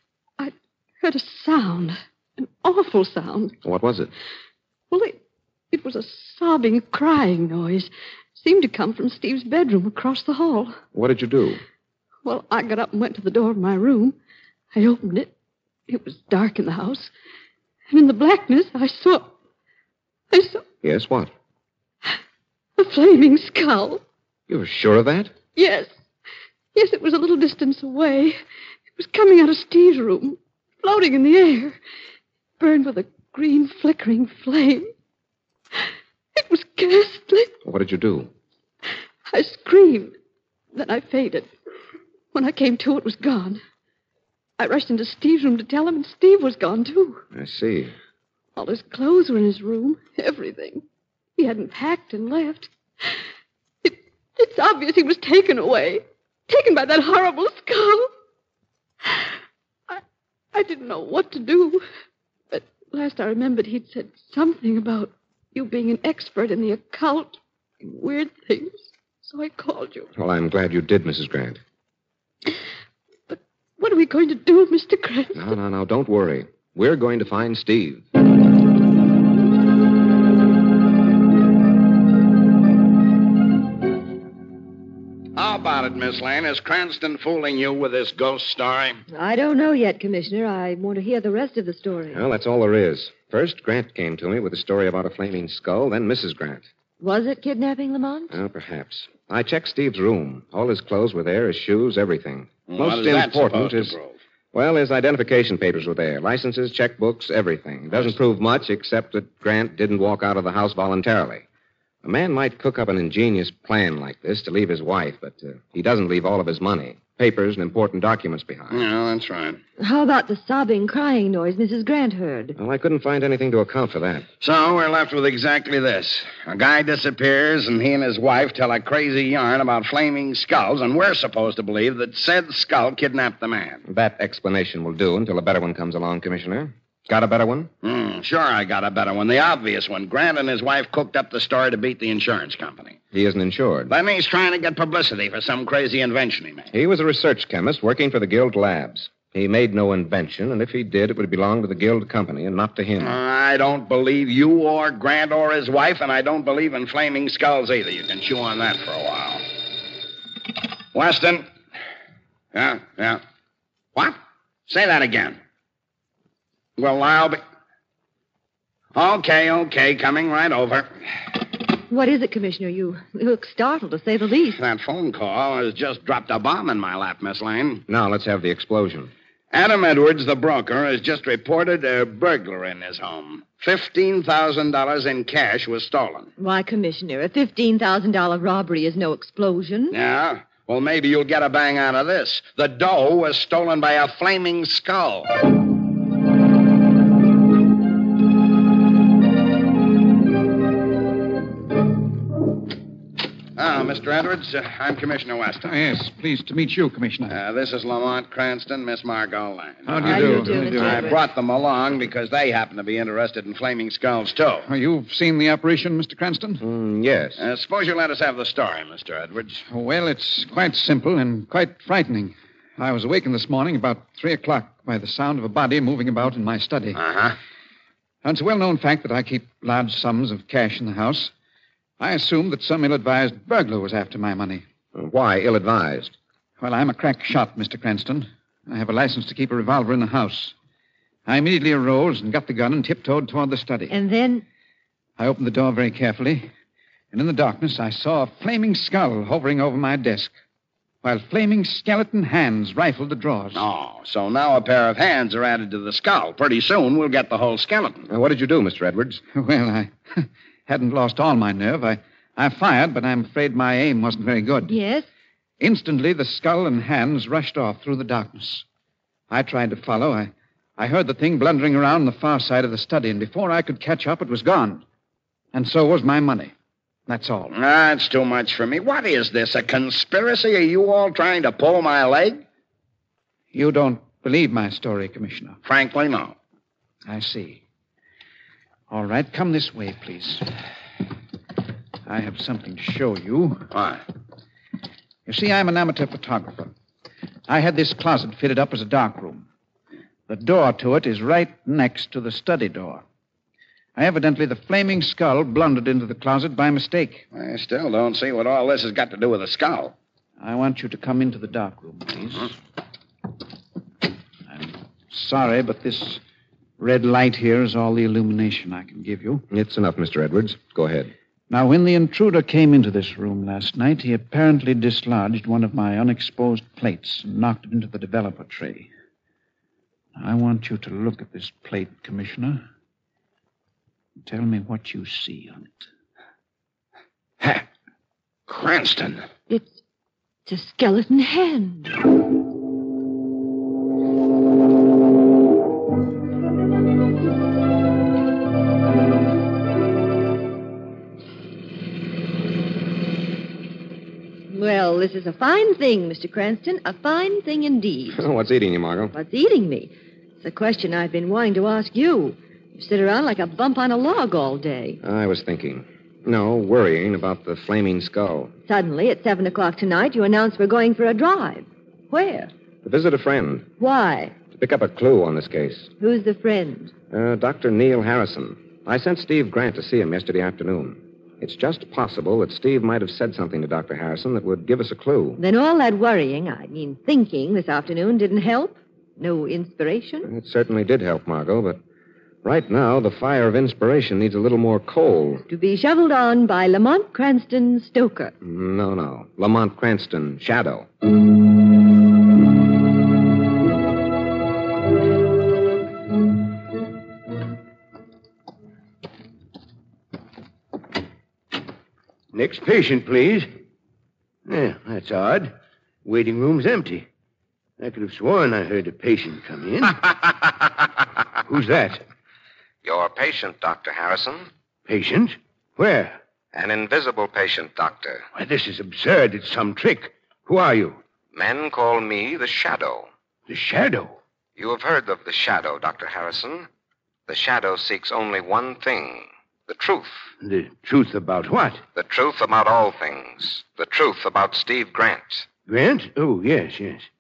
I heard a sound, an awful sound. What was it? Well, it, it was a sobbing, crying noise. seemed to come from Steve's bedroom across the hall. What did you do? Well, I got up and went to the door of my room. I opened it. It was dark in the house. And in the blackness, I saw. I saw Yes, what? a flaming skull. You're sure of that? Yes. Yes, it was a little distance away. It was coming out of Steve's room, floating in the air, burned with a green flickering flame. It was ghastly. What did you do? I screamed. Then I fainted. When I came to, it was gone. I rushed into Steve's room to tell him, and Steve was gone, too. I see. All his clothes were in his room, everything. He hadn't packed and left. It, it's obvious he was taken away, taken by that horrible skull. I, I didn't know what to do. But last I remembered, he'd said something about you being an expert in the occult and weird things. So I called you. Well, I'm glad you did, Mrs. Grant. What are we going to do, Mr. Cranston? No, no, no. Don't worry. We're going to find Steve. How about it, Miss Lane? Is Cranston fooling you with this ghost story? I don't know yet, Commissioner. I want to hear the rest of the story. Well, that's all there is. First, Grant came to me with a story about a flaming skull, then Mrs. Grant. Was it kidnapping, Lamont? Well, perhaps. I checked Steve's room. All his clothes were there, his shoes, everything. What Most is that important supposed to is. prove? Well, his identification papers were there licenses, checkbooks, everything. Doesn't prove much except that Grant didn't walk out of the house voluntarily. A man might cook up an ingenious plan like this to leave his wife, but uh, he doesn't leave all of his money, papers, and important documents behind. Yeah, that's right. How about the sobbing, crying noise Mrs. Grant heard? Well, I couldn't find anything to account for that. So we're left with exactly this. A guy disappears, and he and his wife tell a crazy yarn about flaming skulls, and we're supposed to believe that said skull kidnapped the man. That explanation will do until a better one comes along, Commissioner. Got a better one? Hmm, sure, I got a better one. The obvious one. Grant and his wife cooked up the story to beat the insurance company. He isn't insured. That means trying to get publicity for some crazy invention he made. He was a research chemist working for the Guild Labs. He made no invention, and if he did, it would belong to the Guild Company and not to him. I don't believe you or Grant or his wife, and I don't believe in flaming skulls either. You can chew on that for a while. Weston. Yeah, yeah. What? Say that again. Well, I'll be. Okay, okay, coming right over. What is it, Commissioner? You look startled, to say the least. That phone call has just dropped a bomb in my lap, Miss Lane. Now let's have the explosion. Adam Edwards, the broker, has just reported a burglar in his home. $15,000 in cash was stolen. Why, Commissioner, a $15,000 robbery is no Hmm? explosion. Yeah? Well, maybe you'll get a bang out of this. The dough was stolen by a flaming skull. Ah, Mr. Edwards, uh, I'm Commissioner Weston. Yes, pleased to meet you, Commissioner. Uh, this is Lamont Cranston, Miss Margot Lane. How do How you do do? How you do, do you Mr. I Edwards? brought them along because they happen to be interested in flaming skulls, too. Oh, You've seen the operation, Mr. Cranston? Mm, yes. Uh, suppose you let us have the story, Mr. Edwards. Well, it's quite simple and quite frightening. I was awakened this morning about 3 o'clock by the sound of a body moving about in my study. Uh huh. Now, it's a well known fact that I keep large sums of cash in the house. I assumed that some ill advised burglar was after my money. Why ill advised? Well, I'm a crack shot, Mr. Cranston. I have a license to keep a revolver in the house. I immediately arose and got the gun and tiptoed toward the study. And then I opened the door very carefully, and in the darkness I saw a flaming skull hovering over my desk, while flaming skeleton hands rifled the drawers. Oh, so now a pair of hands are added to the skull. Pretty soon we'll get the whole skeleton. Now, what did you do, Mr. Edwards? Well, I hadn't lost all my nerve. I, I fired, but I'm afraid my aim wasn't very good. yes, Instantly, the skull and hands rushed off through the darkness. I tried to follow. I, I heard the thing blundering around the far side of the study, and before I could catch up, it was gone. And so was my money. That's all. That's too much for me. What is this, a conspiracy? Are you all trying to pull my leg? You don't believe my story, Commissioner. Frankly, no. I see. All right, come this way, please. I have something to show you. Why? You see, I'm an amateur photographer. I had this closet fitted up as a darkroom. The door to it is right next to the study door. Evidently, the flaming skull blundered into the closet by mistake. I still don't see what all this has got to do with the skull. I want you to come into the darkroom, please. I'm sorry, but this red light here is all the illumination I can give you. It's enough, Mr. Edwards. Go ahead. Now, when the intruder came into this room last night, he apparently dislodged one of my unexposed plates and knocked it into the developer tray. I want you to look at this plate, Commissioner. Tell me what you see on it. Ha! Cranston. it's, it's a skeleton hand. Well, this is a fine thing, Mr. Cranston. A fine thing indeed. What's eating you, Margot? What's eating me? It's a question I've been wanting to ask you. You sit around like a bump on a log all day. I was thinking. No, worrying about the flaming skull. Suddenly, at seven o'clock tonight, you announce we're going for a drive. Where? To visit a friend, Why? to pick up a clue on this case. Who's the friend? Uh, Dr. Neil Harrison. I sent Steve Grant to see him yesterday afternoon. It's just possible that Steve might have said something to Dr. Harrison that would give us a clue. Then all that worrying, I mean thinking, this afternoon didn't help? No inspiration? It certainly did help, Margot, but right now the fire of inspiration needs a little more coal. To be shoveled on by Lamont Cranston Stoker. No, no. Lamont Cranston, Shadow. Next patient, please. Yeah, that's odd. Waiting room's empty. I could have sworn I heard a patient come in. Who's that? Your patient, Dr. Harrison. Patient? Where? An invisible patient, Doctor. Why, this is absurd. It's some trick. Who are you? Men call me the Shadow. The shadow. You have heard of the Shadow, Dr. Harrison. The Shadow seeks only one thing the truth. The truth about what? The truth about all things. The truth about Steve Grant. Grant? Oh, yes, yes.